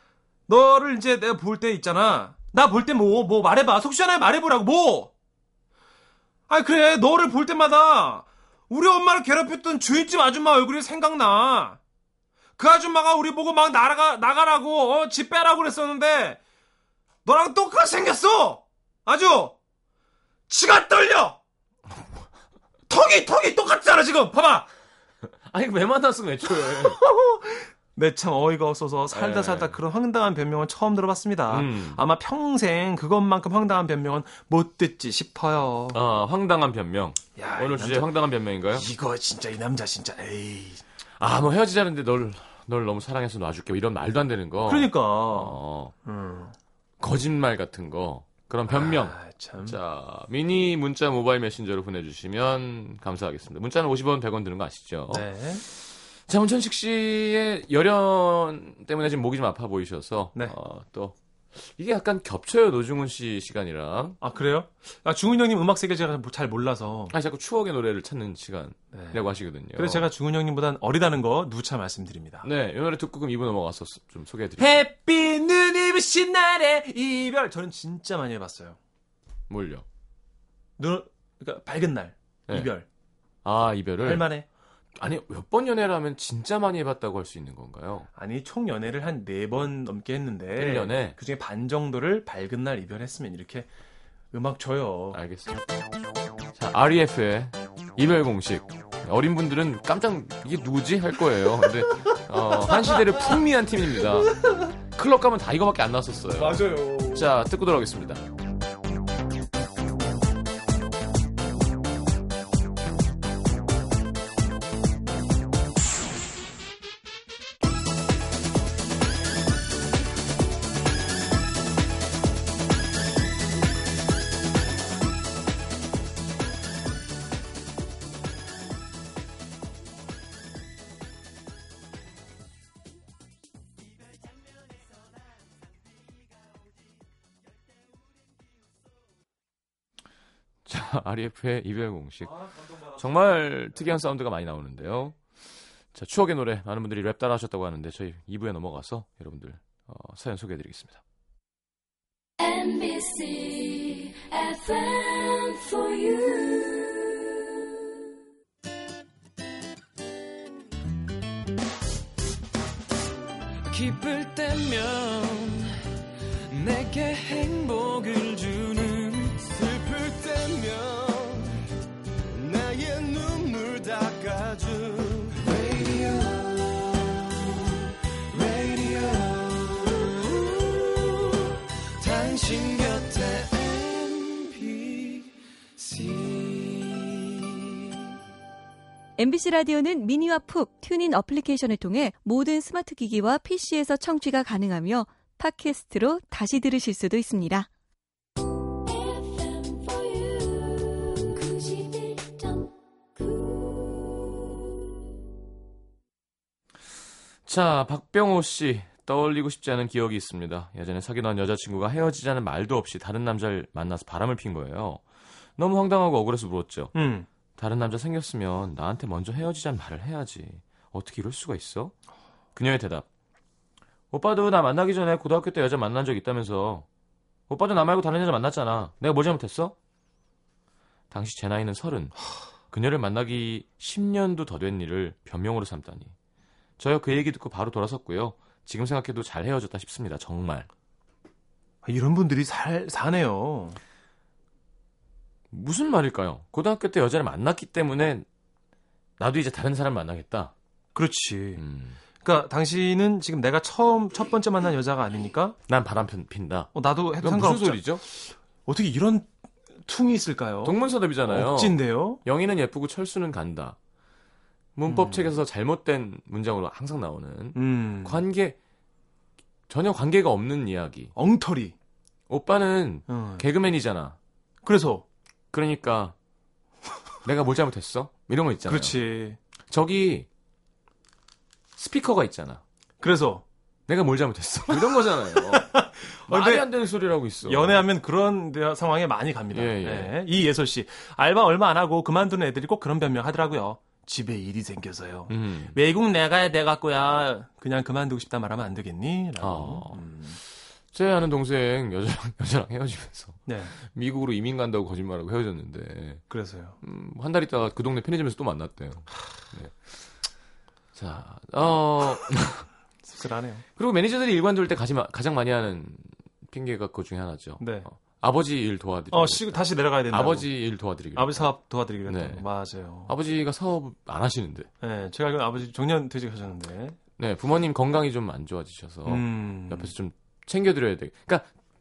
너를 이제 내가 볼 때 있잖아. 나 볼 때 뭐 뭐 말해봐. 속 시원하게 말해보라고 뭐. 아 그래 너를 볼 때마다 우리 엄마를 괴롭혔던 주인집 아줌마 얼굴이 생각나. 그 아줌마가 우리 보고 막 나가 나가라고 어, 집 빼라고 그랬었는데 너랑 똑같이 생겼어. 아주 지가 떨려. 턱이 턱이 똑같잖아 지금. 봐봐. 아니 왜 만났으면 애초에 내 네, 참 어이가 없어서 살다 네. 살다 그런 황당한 변명은 처음 들어봤습니다. 음. 아마 평생 그것만큼 황당한 변명은 못 듣지 싶어요. 아, 황당한 변명 야, 오늘 이 주제 남자- 황당한 변명인가요? 이거 진짜 이 남자 진짜 에이. 아 뭐 헤어지자는데 널, 널 너무 사랑해서 놔줄게 뭐 이런 말도 안 되는 거 그러니까. 어, 음. 거짓말 같은 거 그런 변명 아, 참. 자 미니 문자 모바일 메신저로 보내주시면 감사하겠습니다 문자는 50원 100원 드는 거 아시죠? 네. 자, 문천식 씨의 열연 때문에 지금 목이 좀 아파 보이셔서 네. 어, 또 이게 약간 겹쳐요 노중훈 씨 시간이랑 아 그래요? 아 중훈 형님 음악 세계 제가 뭐 잘 몰라서. 아 자꾸 추억의 노래를 찾는 시간이라고 네. 하시거든요. 그래서 제가 중훈 형님보단 어리다는 거 누차 말씀드립니다. 네, 이 노래 듣고 그럼 2부 넘어가서 좀 소개해드릴게요. 햇빛 눈이 부신 날의 이별. 저는 진짜 많이 해봤어요. 뭘요? 눈, 그러니까 밝은 날 네. 이별. 아 이별을 할만해. 아니 몇 번 연애를 하면 진짜 많이 해봤다고 할 수 있는 건가요? 아니 총 연애를 한 네 번 넘게 했는데 1년에 그중에 반 정도를 밝은 날 이별했으면 이렇게 음악 줘요. 아. 알겠습니다. 자, REF의 이별 공식. 어린 분들은 깜짝 이게 누구지 할 거예요. 근데 어, 한 시대를 풍미한 팀입니다. 클럽 가면 다 이거밖에 안 나왔었어요. 맞아요. 자, 듣고 돌아오겠습니다. 자, REF의 이별 공식. 정말 특이한 사운드가 많이 나오는데요. 자, 추억의 노래 많은 분들이 랩 따라 하셨다고 하는데 저희 2부에 넘어가서 여러분들 어, 사연 소개해 드리겠습니다. NBC FM for you. 기쁠 때면 내게 행복을 주는 슬플 때면 나의 눈물 닦아준 Radio Radio 당신 곁에 MBC MBC 라디오는 미니와 푹 튜닝 어플리케이션을 통해 모든 스마트 기기와 PC에서 청취가 가능하며 팟캐스트로 다시 들으실 수도 있습니다. FM for you. 91.9. 자, 박병호 씨. 떠올리고 싶지 않은 기억이 있습니다. 예전에 사귀던 여자친구가 헤어지자는 말도 없이 다른 남자를 만나서 바람을 핀 거예요. 너무 황당하고 억울해서 물었죠. 음. 다른 남자 생겼으면 나한테 먼저 헤어지자는 말을 해야지. 어떻게 이럴 수가 있어? 그녀의 대답. 오빠도 나 만나기 전에 고등학교 때 여자 만난 적 있다면서. 오빠도 나 말고 다른 여자 만났잖아. 내가 뭘 잘못했어? 당시 제 나이는 서른. 그녀를 만나기 10년도 더 된 일을 변명으로 삼다니. 저요 그 얘기 듣고 바로 돌아섰고요. 지금 생각해도 잘 헤어졌다 싶습니다. 정말. 아, 이런 분들이 살 사네요. 무슨 말일까요? 고등학교 때 여자를 만났기 때문에 나도 이제 다른 사람 만나겠다. 그렇지. 음, 그러니까 당신은 지금 내가 처음 첫 번째 만난 여자가 아니니까 난 바람 핀- 핀다. 어, 나도 해도 이건 무슨 상관없죠. 소리죠? 어떻게 이런 퉁이 어? 있을까요? 동문서답이잖아요. 억진데요. 영희는 예쁘고 철수는 간다. 문법 책에서 잘못된 문장으로 항상 나오는 음. 관계 전혀 관계가 없는 이야기. 엉터리. 오빠는 어. 개그맨이잖아. 그래서 그러니까 내가 뭘 잘못했어? 이런 거 있잖아요. 그렇지. 저기 스피커가 있잖아. 그래서 내가 뭘 잘못했어? 뭐 어, 이런 거잖아요. 근데 말이 안 되는 소리라고 있어. 연애하면 그런 데- 상황에 많이 갑니다. 예, 예. 예, 이 예솔 씨 알바 얼마 안 하고 그만두는 애들이 꼭 그런 변명 하더라고요. 집에 일이 생겨서요. 음. 외국 나가야 돼갖고야 그냥 그만두고 싶다 말하면 안 되겠니? 라고. 어. 음. 제 아는 동생 여자랑 여자랑 헤어지면서 네, 미국으로 이민 간다고 거짓말하고 헤어졌는데 그래서요. 음, 한 달 있다가 그 동네 편의점에서 또 만났대요. 네. 자, 어 씁쓸하네요. 그리고 매니저들이 일관 돌때 가장 많이 하는 핑계가 그것 중에 하나죠. 네. 어, 아버지 일 도와드리고. 어, 시, 다시 내려가야 된다. 아버지 일 도와드리고. 아버지 사업 도와드리기로 했다. 예. 네. 고 맞아요. 아버지가 사업 안 하시는데. 네, 제가 알기로는 아버지 정년 퇴직하셨는데. 네, 부모님 건강이 좀 안 좋아지셔서 음. 어, 옆에서 좀 챙겨드려야 돼. 그러니까